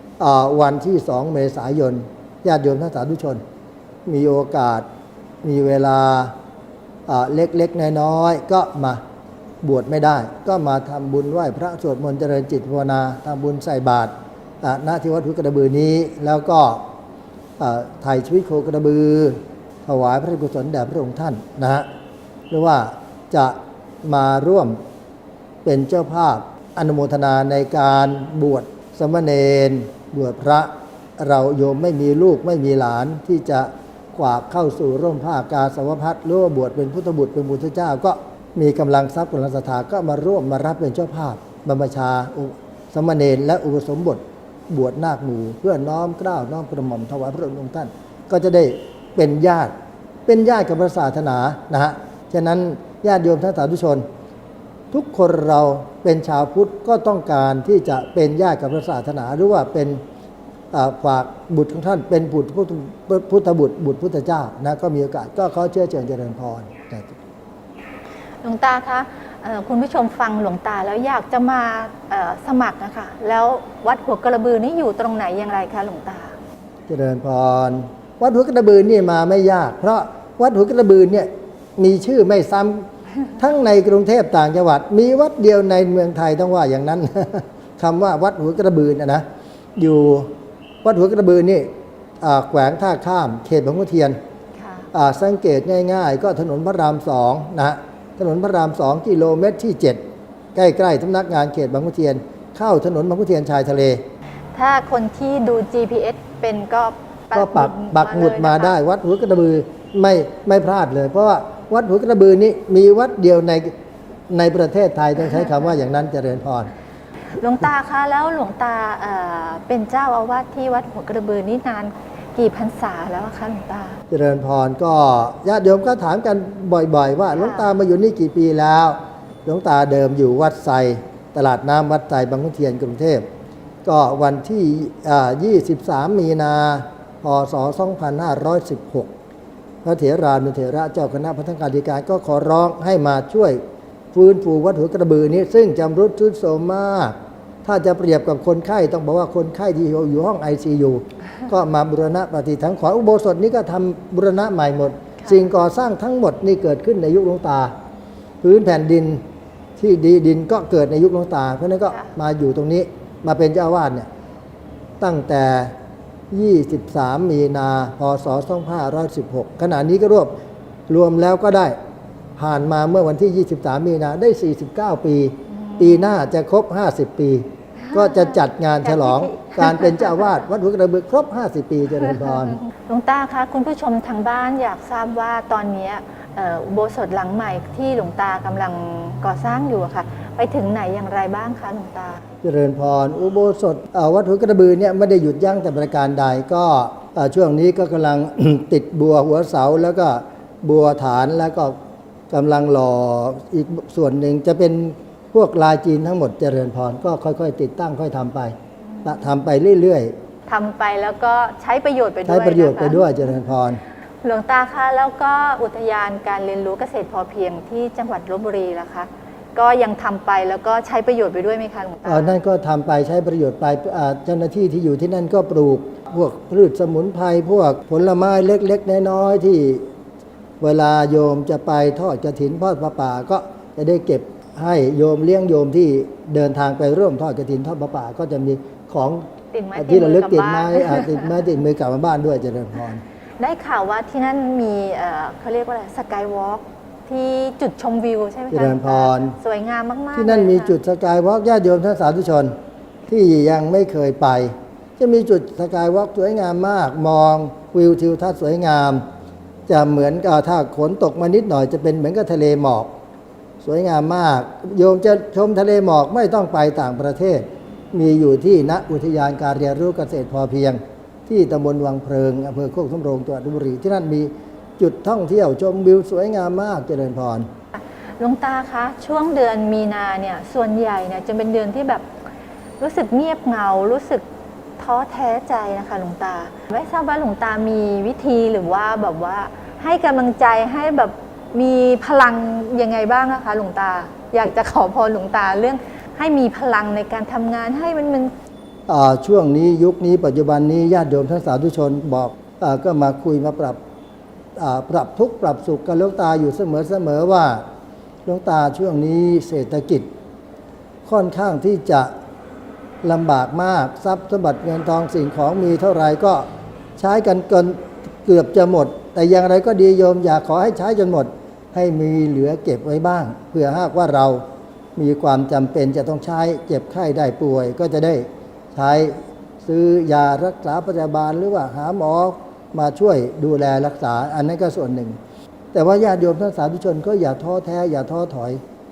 วันที่2เมษายนญาติโยมท่านสาธุชน มีโอกาสมีเวลาเล็กๆน้อยๆก็มาบวชไม่ได้ ก็มาทำบุญไหว้พระสวดมนต์เจริญจิตภาวนาทำบุญใส่บาตรอ่าณที่วัดพุทธกระบือนี้ แล้วก็อ่าไถ่ชีวิตโคกระบือ ถวายพระกุศลแด่พระองค์ท่านนะฮะหรือว่าจะมาร่วมเป็นเจ้าภาพอนุโมทนาในการบวชสมณเณร บวชพระเราโยมไม่มีลูกไม่มีหลานที่จะกวาบเข้าสู่ร่มผ้ากาสาวพัดหรือว่าบวชเป็นพุทธบุตรเป็นบุตรเจ้า ก็มีกำลังทรัพย์กำลังศรัทธาก็มาร่วมมารับเป็นเจ้าภาพบรรพชาสมณเณรและอุปสมบทบวชนาคหมู่เพื่อน้อมเกล้าวน้อมกระหม่อมถวายพระองค์ท่าน ก็จะได้เป็นญาติเป็นญาติกับพระศาสนานะฮะฉะนั้นญาติโยมท่านสาธุชน ทุกคนเรา เป็นชาวพุทธก็ต้องการที่จะเป็นญาติกับพระศาสนา หรือว่าเป็นอ่าฝากบุตรของท่านเป็นบุตรพุทธพุทธบุตรบุตรพุทธเจ้านะก็มีโอกาสก็ขอเชื่อเชิญเจริญพรหลวงตาคะเอ่อคุณผู้ชมฟังหลวงตาแล้วอยากจะมาเอ่อสมัครนะคะแล้ววัดหัวกระบือนี่อยู่ตรงไหนอย่างไรคะหลวงตา เจริญพร วัดหัวกระบือนี่มาไม่ยาก เพราะวัดหัวกระบือเนี่ยมีชื่อไม่ซ้ำ ทั้งในกรุงเทพต่างจังหวัด มีวัดเดียวในเมืองไทยต้องว่าอย่างนั้นคำว่าวัดหัวกระบือนะนะอยู่วัดหัวกระบือนี่อ่าแขวงท่าข้าม เขตบางขุนเทียนค่ะอ่าสังเกตง่ายๆ ก็ถนนพระรามสองนะฮะถนนพระรามสองกิโลเมตรที่ 7 ใกล้ๆสำนักงานเขตบางขุนเทียน เข้าถนนบางขุนเทียนชายทะเล ถ้าคนที่ดู GPS เป็นก็ก็ปักปักหมุดมาเลยนะคะได้วัดหัวกระบือไม่ไม่พลาดเลย เพราะว่า วัดหัวกระบือนี้มีวัดเดียวในในประเทศไทยต้องใช้คำว่าอย่างนั้นเจริญพรหลวงตาคะแล้วหลวงตาเอ่อเป็นเจ้าอาวาสที่วัดหัวกระบือนี่นานกี่พรรษาแล้วอะคะหลวงตา เจริญพรก็ญาติโยมก็ถามกันบ่อยๆ ว่าหลวงตามาอยู่นี่กี่ปีแล้วหลวงตาเดิมอยู่วัดไซตลาดน้ำวัดไซบางขุนเทียนกรุงเทพก็วันที่อ่า23 มีนา พศ 2516พ ระเถรานุเถระเจ้าคณะพัฒนาการธิการก็ขอร้องให้มาช่วยฟื้นฟูวัดหัวกระบือนี้ ซึ่งจำรุดทุดโทรมมาก ถ้าจะเปรียบกับคนไข้ต้องบอกว่าคนไข้ที่อยู่ห้อง ICU ก็มาบุรณะปฏิทังขวาอุโบสถนี้ก็ทำบุรณะใหม่หมด สิ่งก่อสร้างทั้งหมดนี่เกิดขึ้นในยุคหลวงตา พื้นแผ่นดินที่ดีดินก็เกิดในยุคหลวงตา เพราะนั้นก็มาอยู่ตรงนี้มาเป็นเจ้าอาวาสเนี่ยตั้งแต่ 23 มีนาพศ2516 ขณะนี้ก็รวบรวมแล้วก็ได้ผ่านมาเมื่อวันที่ 23 มีนาได้ 49 ปี ปีหน้าจะครบ 50 ปี ก็จะจัดงานฉลองการเป็นเจ้าอาวาสวัดหัวกระบือครบ 50 ปีเจริญพรหลวงตาคะคุณผู้ชมทางบ้านอยากทราบว่าตอนเนี้ยเอ่ออุโบสถหลังใหม่ที่หลวงตากำลังก่อสร้างอยู่อะค่ะ ไปถึงไหนอย่างไรบ้างคะหลวงตา เจริญพร อุโบสถเอ่อวัดหัวกระบือเนี่ยไม่ได้หยุดยั้งแต่ประการใดก็เอ่อช่วงนี้ก็กำลัง ติดบัวหัวเสาแล้วก็บัวฐานแล้วก็กำลังหล่ออีกส่วนหนึ่งจะเป็นพวกลายจีนทั้งหมดเจริญพรก็ค่อยๆ ติดตั้งค่อยทำไปทำไปเรื่อยทำไปแล้วก็ใช้ประโยชน์ไปๆด้วยใช้ประโยชน์คไปด้วยเจริญพรหลวงตาคะแล้วก็อุทยานการเรียนรู้เกษตรพอเพียงที่จังหวัดลบบุรีล่ะคะ ก็ยังทำไปแล้วก็ใช้ประโยชน์ไปด้วยไหมคะหลวงตา เอ่อนั่นก็ทำไปใช้ประโยชน์ไปอ่าเจ้าหน้าที่ที่อยู่ที่นั่นก็ปลูก พวกพืชสมุนไพรพวกผลไม้เล็กๆน้อยๆที่เวลาโยมจะไปทอดกระถินทอดพระป่าก็จะได้เก็บให้โยมเลี้ยงโยมที่เดินทางไปร่วมทอดกระถินทอดพระป่าก็จะมีของติดไม้ติดที่ระลึกมืติอดกลับไม้บ้านอ่าติดไม้ติดมือกลับมาบ้านด้วยเจริญพร ได้ข่าวว่าที่นั่นมีเอ่อเขาเรียกว่าอะไรสกายวอล์ก ที่จุดชมวิวใช่ไหมคะเจริญพร สวยงามมากๆที่นั่นเลยมีค่ะจุดสกายวอล์กญาติโยมท่านสาธุชนที่ยังไม่เคยไป จะมีจุดสกายวอล์กสวยงามมาก มองวิวทิวทัศน์สวยงาม จะเหมือนกับถ้าฝนตกมานิดหน่อยจะเป็นเหมือนกับทะเลหมอก สวยงามมาก โยมจะชมทะเลหมอกไม่ต้องไปต่างประเทศ มีอยู่ที่ณอุทยานการเรียนรู้เกษตรพอเพียง ที่ตำบลวังเพลิงอำเภอโคกสำโรงจังหวัดลพบุรีที่นั่นมี จุดท่องเที่ยวชมวิวสวยงามมากเจริญพร หลวงตาคะ ช่วงเดือนมีนาเนี่ยส่วนใหญ่เนี่ยจะเป็นเดือนที่แบบรู้สึกเงียบเหงา รู้สึกท้อแท้ใจนะคะหลวงตา ไม่ทราบว่าหลวงตามีวิธีหรือว่าแบบว่าให้กำลังใจให้แบบมีพลังยังไงบ้างนะคะหลวงตา อยากจะขอพรหลวงตาเรื่องให้มีพลังในการทำงานให้มันมันอ่าช่วงนี้ยุคนี้ปัจจุบันนี้ญาติโยมท่านสาธุชนบอกอาก็มาคุยมาปรับอ่า ปรับทุกข์ปรับสุขกับหลวงตาอยู่เสมอเสมอว่าหลวงตาช่วงนี้เศรษฐกิจ ค่อนข้างที่จะลำบากมากทรัพย์สมบัติเงินทองสิ่งของมีเท่าไรก็ใช้กันเกินเกือบจะหมด แต่อย่างไรก็ดีโยมอยากขอให้ใช้จนหมด ให้มีเหลือเก็บไว้บ้างเพื่อหากว่าเรามีความจำเป็นจะต้องใช้เจ็บไข้ได้ป่วย ก็จะได้ใช้ซื้อยารักษาพยาบาลหรือว่าหาหมอ มาช่วยดูแลรักษา อันนั้นก็ส่วนหนึ่ง แต่ว่าญาติโยมท่านสาธุชนก็อย่าท้อแท้ อย่าท้อถอย